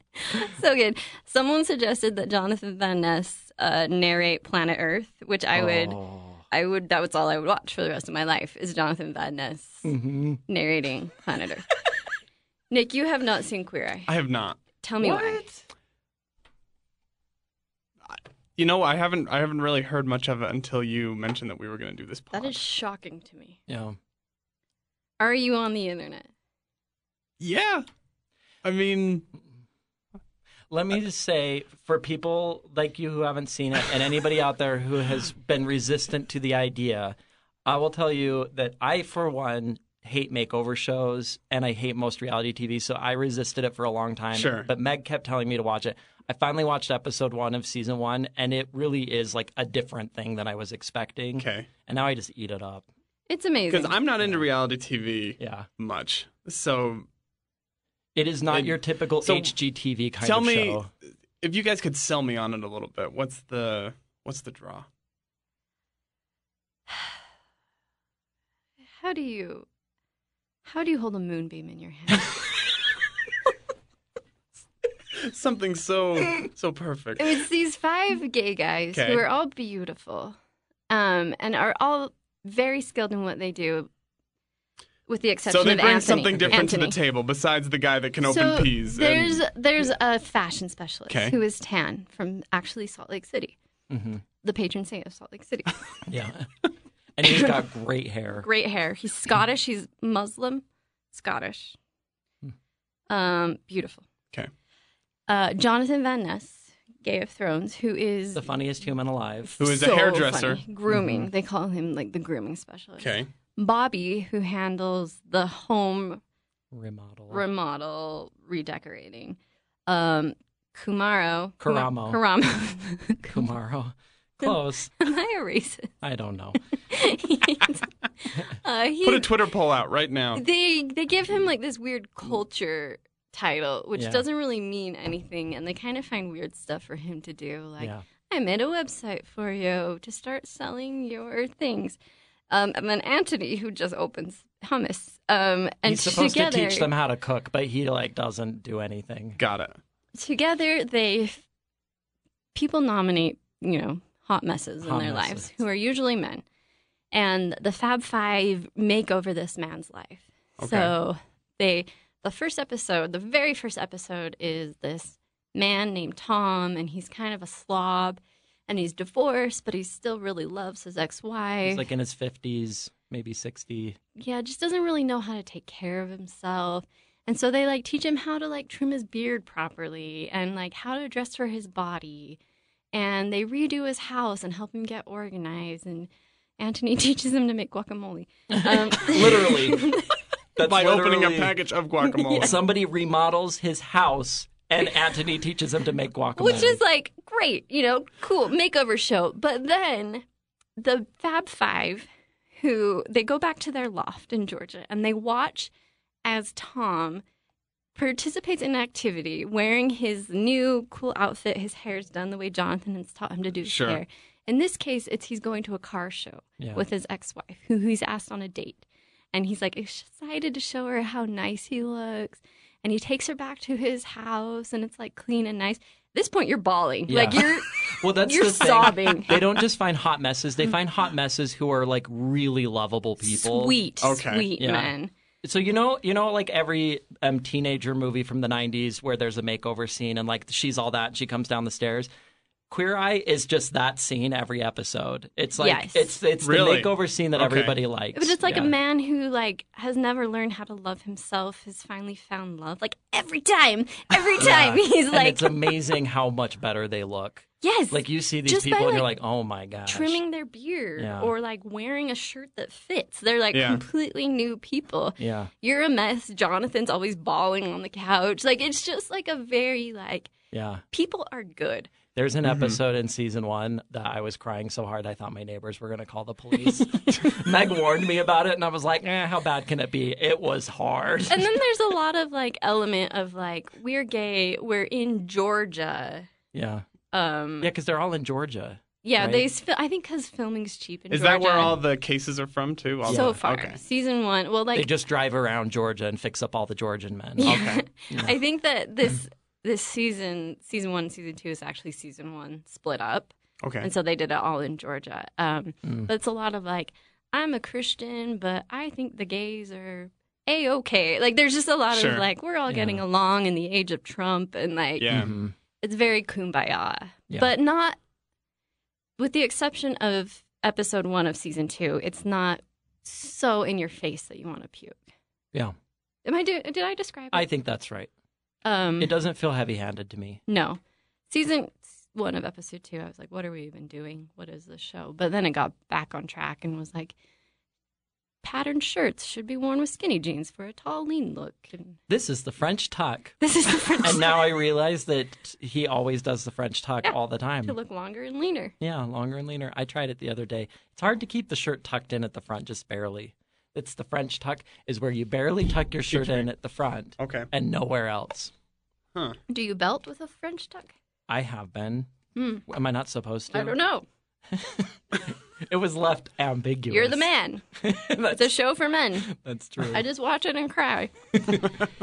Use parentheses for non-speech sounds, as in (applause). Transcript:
(laughs) so good. Someone suggested that Jonathan Van Ness uh, narrate Planet Earth, which I Oh. would, I would. That was all I would watch for the rest of my life is Jonathan Van Ness Mhm. narrating Planet (laughs) Earth. Nick, you have not seen Queer Eye. I have not. Tell me why. You know, I haven't. I haven't really heard much of it until you mentioned that we were going to do this. Pod. That is shocking to me. Yeah. Are you on the internet? Yeah. I mean, Let me just say for people like you who haven't seen it and anybody out there who has been resistant to the idea, I will tell you that I, for one, hate makeover shows and I hate most reality TV. So I resisted it for a long time. Sure. But Meg kept telling me to watch it. I finally watched episode one of season one and it really is like a different thing than I was expecting. okay. And now I just eat it up. It's amazing. Because I'm not into reality TV Yeah. much. So It is not It- your typical so HGTV kind tell of me show. if you guys could sell me on it a little bit. What's the What's the draw? (laughs) How do you how do you hold a moonbeam in your hand? Something so so perfect. it's these five gay guys Okay. who are all beautiful um, and are all very skilled in what they do with the exception So they of bring Anthony. something different to the Anthony. table besides the guy that can open so peas. There's and, there's a fashion specialist Okay. who is tan from actually Salt Lake City, hmm the patron saint of Salt Lake City. (laughs) Yeah. and he's (coughs) got great hair. Great hair. He's Scottish. He's Muslim, Scottish. Um, beautiful. 'Kay. Uh, Jonathan Van Ness, Gay of Thrones, who is The funniest human alive. who is a so hairdresser. funny. grooming. They call him like the grooming specialist. okay. Bobby, who handles the home remodel. remodel, redecorating. Um, Kumaro. Karamo. Karamo. (laughs) Kumaro. Close. Am I a racist? (laughs) I don't know. uh, he's, Put a Twitter poll out right now. they they give him like this weird culture title, which Yeah. doesn't really mean anything, and they kind of find weird stuff for him to do. Like, yeah. I made a website for you to start selling your things. Um, and then Anthony, who just opens hummus, um, and He's supposed together, to teach them how to cook, but he like doesn't do anything. Got it. together they people nominate you know hot messes Hot in their messes. lives who are usually men and the fab five make over this man's life so they the first episode the very first episode is this man named tom and he's kind of a slob and he's divorced but he still really loves his ex-wife He's like in his fifties, maybe sixty. yeah, just doesn't really know how to take care of himself. And so they like teach him how to like trim his beard properly and like how to dress for his body. And they redo his house and help him get organized. And Anthony (laughs) teaches him to make guacamole. Um, (laughs) Literally. That's By opening literally- a package of (laughs) guacamole. Somebody remodels his house and Anthony teaches him to make (laughs) guacamole. Which is like great, you know, cool makeover show. But then the Fab Five, who they go back to their loft in Georgia and they watch as Tom participates in an activity wearing his new cool outfit. His hair's done the way Jonathan has taught him to do his Sure. hair. In this case, it's he's going to a car show Yeah. with his ex-wife, who he's asked on a date, and he's like excited to show her how nice he looks, and he takes her back to his house, and it's like clean and nice. At this point, you're bawling, Yeah. like you're well, (laughs) that's you're the thing. sobbing. They don't just find hot messes; they find hot messes who are like really lovable people. sweet, Okay. sweet Yeah. man. So you know, you know, like every um, teenager movie from the '90s where there's a makeover scene and like she's all that, and she comes down the stairs. Queer Eye is just that scene every episode. It's like Yes. it's it's Really? the makeover scene that Okay. everybody likes. But it's like a Yeah. man who like has never learned how to love himself has finally found love. Like every time, (laughs) every time he's and like it's amazing how much better they look. Yes. Like you see these Just by, people and you're like, like, oh my gosh. trimming their beard Yeah. or like wearing a shirt that fits. They're like Yeah. completely new people. Yeah. You're a mess. Jonathan's always bawling on the couch. Like it's just like a very like Yeah. people are good. There's an Mhm. episode in season one that I was crying so hard I thought my neighbors were going to call the police. Meg warned me about it, and I was like, eh, how bad can it be? It was hard. And then there's a lot of like element of like we're gay, we're in Georgia. Yeah. Um Yeah, because they're all in Georgia. yeah, right. they sp- I think cuz filming's cheap in Is Georgia. that where all the cases are from too? All so the- far. Oh, Okay. Season 1. Well They like just drive around Georgia and fix up all the Georgian men. Yeah. (laughs) Okay. I think that this this season, season 1 and season 2 is actually season 1 split up. Okay. And so they did it all in Georgia. Um, Mm. But it's a lot of like, I'm a Christian, but I think the gays are a okay. Like, there's just a lot Sure. of like, we're all Yeah. getting along in the age of Trump, and like, Yeah. Mhm. it's very kumbaya, Yeah. but not with the exception of episode one of season two. It's not so in your face that you want to puke. Yeah. Am I do? Did I describe? I It? think that's right. um, It doesn't feel heavy handed to me. no. Season one of episode two, I was like, what are we even doing? What is this show? But then it got back on track and was like, patterned shirts should be worn with skinny jeans for a tall, lean look. And (laughs) This is the French tuck. this (laughs) is the French And now I realize that he always does the French tuck Yeah. all the time. to look longer and leaner. Yeah, longer and leaner. I tried it the other day. It's hard to keep the shirt tucked in at the front, just barely. It's the French tuck, is where you barely tuck your shirt in at the front Okay. and nowhere else. Huh. Do you belt with a French tuck? I have been. Hmm. Am I not supposed to? I don't know. It was left ambiguous. You're the man. It's a (laughs) that's, show for men. that's true. I just watch it and cry.